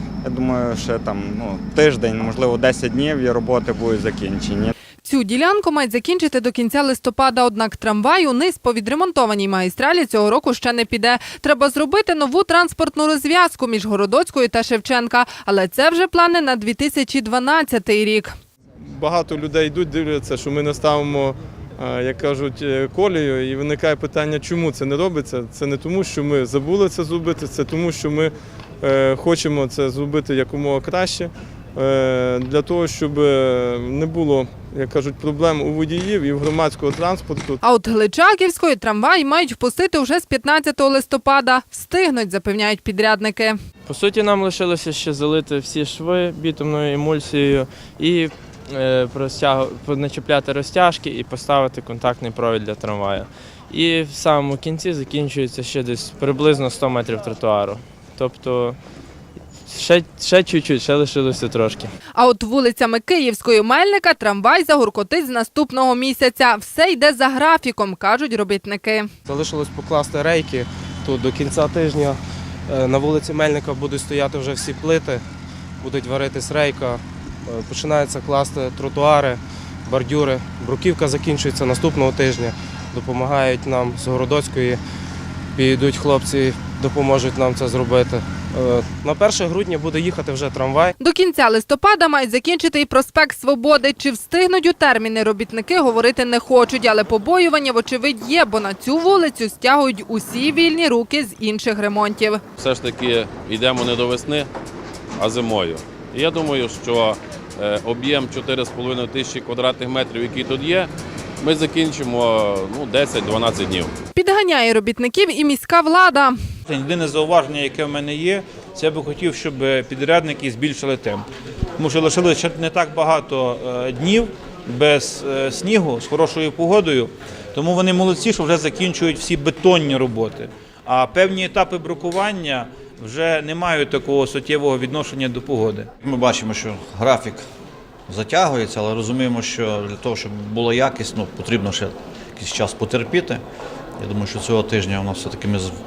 Я думаю, ще там ну, тиждень, можливо, 10 днів і роботи будуть закінчені. Цю ділянку мають закінчити до кінця листопада, однак трамвай униз по відремонтованій магістралі цього року ще не піде. Треба зробити нову транспортну розв'язку між Городоцькою та Шевченка, але це вже плани на 2012 рік. багато людей йдуть, дивляться, що ми не ставимо, е, як кажуть, е, колію, і виникає питання, чому це не робиться. Це не тому, що ми забули це зробити, це тому, що ми е, хочемо це зробити якомога краще. Е, Для того, щоб е, не було, як кажуть, проблем у водіїв і в громадського транспорту. А от Гличаківської трамвай мають впустити вже з 15 листопада. Встигнуть, запевняють підрядники. По суті, нам лишилося ще залити всі шви бітумною емульсією і е, простяг... начепляти розтяжки і поставити контактний провід для трамваю. І в самому кінці закінчується ще десь приблизно 100 метрів тротуару. Тобто ще, ще чуть-чуть, ще лишилося трошки. А от вулицями Київської Мельника трамвай загуркотить з наступного місяця. Все йде за графіком, кажуть робітники. Залишилось покласти рейки. Тут до кінця тижня е, на вулиці Мельника будуть стояти вже всі плити, будуть варитись рейка, е, починаються класти тротуари, бордюри. Бруківка закінчується наступного тижня. Допомагають нам з Городоцької. Підуть хлопці, допоможуть нам це зробити. Е, На 1 грудня буде їхати вже трамвай. До кінця листопада мають закінчити і проспект Свободи. Чи встигнуть у терміни робітники говорити не хочуть, але побоювання, вочевидь, є, бо на цю вулицю стягують усі вільні руки з інших ремонтів. все ж таки йдемо не до весни, а зимою. І я думаю, що е, об'єм 4,5 тисячі квадратних метрів, який тут є, ми закінчимо ну, 10-12 днів. Підганяє робітників і міська влада. Єдине зауваження, яке в мене є, це я би хотів, щоб підрядники збільшили темп. Тому що лишилося не так багато е, днів без е, снігу, з хорошою погодою. Тому вони молодці, що вже закінчують всі бетонні роботи. А певні етапи брукування вже не мають такого суттєвого відношення до погоди. Ми бачимо, що графік затягується, але розуміємо, що для того, щоб було якісно, потрібно ще якийсь час потерпіти. Я думаю, що цього тижня у нас все-таки ми